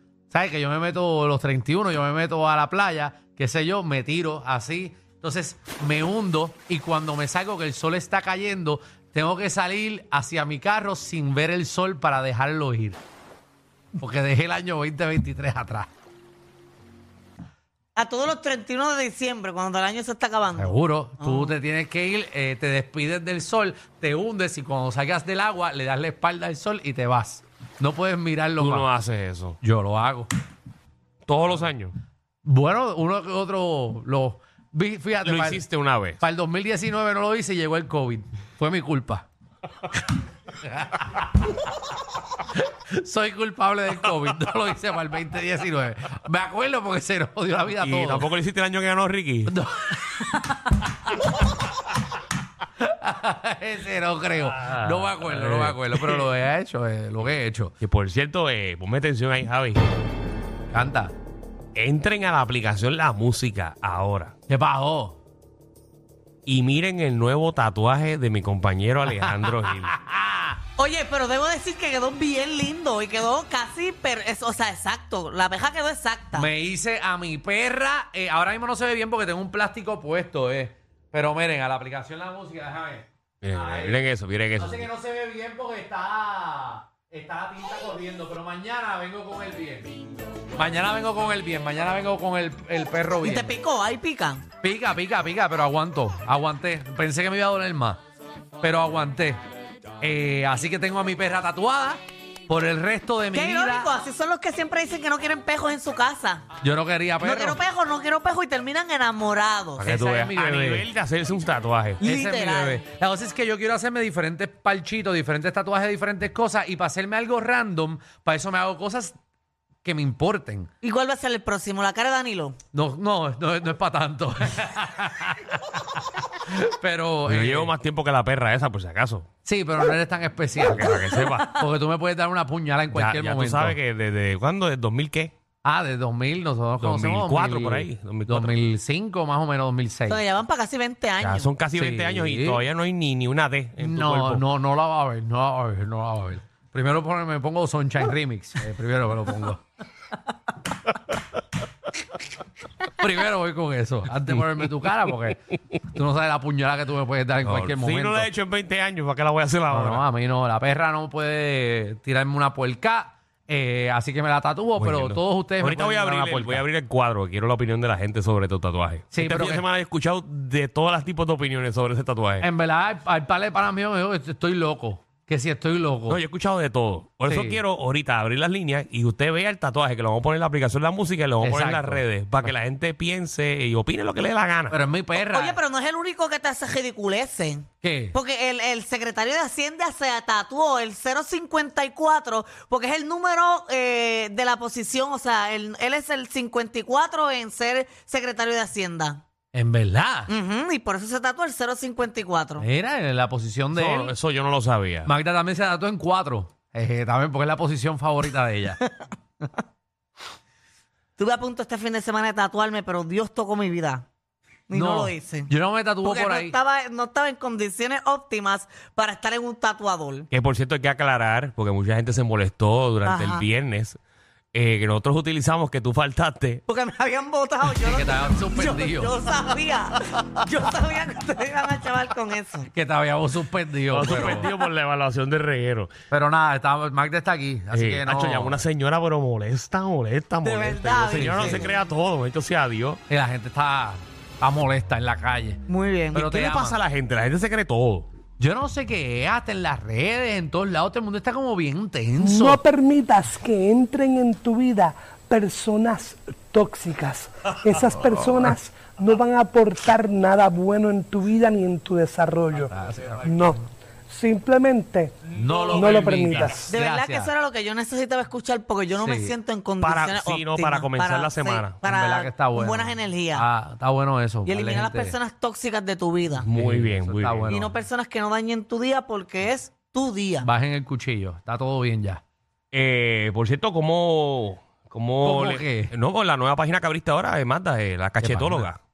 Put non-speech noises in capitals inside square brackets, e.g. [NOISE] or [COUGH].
¿Sabes que yo me meto los 31, yo me meto a la playa, qué sé yo, me tiro así. Entonces me hundo y cuando me salgo que el sol está cayendo, tengo que salir hacia mi carro sin ver el sol para dejarlo ir. Porque dejé el año 2023 atrás. A todos los 31 de diciembre, cuando el año se está acabando. Seguro, tú te tienes que ir, eh, te despides del sol, te hundes y cuando salgas del agua le das la espalda al sol y te vas. No puedes mirarlo Tú más. no haces eso. Yo lo hago. Todos los años. Bueno, uno que otro lo vi, fíjate, Lo para, hiciste una vez. para el 2019 no lo hice y llegó el COVID. Fue mi culpa. [LAUGHS] Soy culpable del COVID, no lo hice para el 2019. Me acuerdo porque se nos dio la vida a Y todos. [LAUGHS] tampoco lo hiciste el año que ganó Ricky. Ese no creo. No me acuerdo, Eh. no me acuerdo, pero lo he hecho, eh, lo que he hecho. Que por cierto, eh, ponme atención ahí, Javi. Canta. Entren a la aplicación La Música ahora ¿Qué pasó? y miren el nuevo tatuaje de mi compañero Alejandro [LAUGHS] Gil. Oye, pero debo decir que quedó bien lindo y quedó casi, per- es- o sea, exacto. La abeja quedó exacta. Me hice a mi perra. eh, ahora mismo no se ve bien porque tengo un plástico puesto, eh. Pero miren, a la aplicación la música, déjame. Miren, Ay. miren eso, miren Yo eso. sé que no se ve bien porque está. Está la tinta corriendo, pero mañana vengo con el bien. Mañana vengo con el bien, mañana vengo con el, el perro y bien. te picó, ahí pican. Pica, pica, pica, pero aguanto, aguanté. Pensé que me iba a doler más, pero aguanté. Eh, así que tengo a mi perra tatuada por el resto de mi Qué vida. irónico, así son los que siempre dicen que no quieren pejos en su casa. Yo no quería perro. No quiero pejos, no quiero pejos y terminan enamorados. Para que tú Esa veas, es mi a bebé. nivel de hacerse un tatuaje. Y- Ese es mi Literal. bebé. La cosa es que yo quiero hacerme diferentes palchitos, diferentes tatuajes, diferentes cosas. Y para hacerme algo random, para eso me hago cosas que me importen. ¿Y cuál va a ser el próximo? La cara de Danilo. No, no, no, no es para tanto. [LAUGHS] pero. Yo eh, llevo más tiempo que la perra esa, por si acaso. Sí, pero no eres tan especial. Para que, para que sepa. Porque tú me puedes dar una puñalada en Ya, cualquier ya tú momento. sabes que desde cuándo, desde 2000 qué. Ah, de 2000, nosotros 2004 conocemos por ahí, 2004. 2005, más o menos, 2006. Entonces ya van para casi 20 Ya años. son casi 20 Sí. años y todavía no hay ni, ni una D en tu No, cuerpo. no, no la va a ver, no la va a ver, no la va a ver. Primero pone- me pongo Sunshine [LAUGHS] Remix. eh, primero me lo pongo. primero voy con eso. Antes de ponerme tu cara, porque tú no sabes la puñalada que tú me puedes dar en cualquier si momento. no la he hecho en 20 años, ¿para qué la voy a hacer No, ahora? no, a mí no. La perra no puede tirarme una puerca. eh, así que me la tatúo, Muy pero bien, ¿no? todos ustedes me Ahorita pueden voy a, tirar abrir una el, puerca. voy a abrir el cuadro. Quiero la opinión de la gente sobre tu tatuaje. Sí, este pero eh, fin de que- semana he escuchado de todas las tipos de opiniones sobre ese tatuaje. En verdad, al- al par de panas míos me dijo que estoy loco. Que si estoy loco. No, yo he escuchado de todo. Por eso Sí. quiero ahorita abrir las líneas y usted vea el tatuaje, que lo vamos a poner en la aplicación de la música y lo vamos a poner en las Exacto. redes, para que la gente piense y opine lo que le dé la gana. Pero es mi perra. Oye, pero no es el único que te hace ridiculece. ¿Qué? Porque el, el secretario de Hacienda se tatuó el 054 porque es el número eh, de la posición, o sea, el- él es el 54 en ser secretario de Hacienda. En verdad. Ujú, y por eso se tatuó el 054. Era en la posición de eso, él. eso yo no lo sabía. Magda también se trató en cuatro. Eh, también porque es la posición favorita de [LAUGHS] ella. Estuve a punto este fin de semana de tatuarme, pero Dios tocó mi vida. Y no, lo hice. Yo no me tatuó Porque por no ahí. estaba, no estaba en condiciones óptimas para estar en un tatuador. Que por cierto hay que aclarar, porque mucha gente se molestó durante Ajá. el viernes, eh, que nosotros utilizamos que tú faltaste. Porque me habían [LAUGHS] votado. Yo, Y no- que te habían yo, suspendido. yo sabía. Yo sabía que ustedes iban a chaval con eso. Que te habíamos suspendido. Nos pero, suspendió por la evaluación de reguero. pero nada, estaba- Magda está aquí. Así Eh, que no. Nacho, llamó una señora, pero molesta, molesta, De molesta. verdad, Y yo, señora, no sí. se crea todo. Esto sea Dios. Y la gente está, está molesta en la calle. Muy bien. Pero ¿Qué te le ama. pasa a la gente? La gente se cree todo. Yo no sé qué es, hasta en las redes, en todos lados, todo el mundo está como bien tenso. No permitas que entren en tu vida personas tóxicas. Esas personas no van a aportar nada bueno en tu vida ni en tu desarrollo. No. simplemente Ah, No lo, no lo permitas. permitas. De verdad que Gracias. eso era lo que yo necesitaba escuchar porque yo no me Sí. siento en condiciones sí, no, óptimas para comenzar la sí, semana. En para verdad que está bueno. buenas energías. Ah, está bueno eso. y darle eliminar las gente- personas tóxicas de tu vida. Muy Sí, bien, eso muy está bien. bueno. Y no personas que no dañen tu día porque es tu día. Bajen el cuchillo. Está todo bien ya. Eh, por cierto, ¿cómo, cómo, ¿Cómo qué? No, con la nueva página que abriste ahora, eh, Magda, eh, la cachetóloga.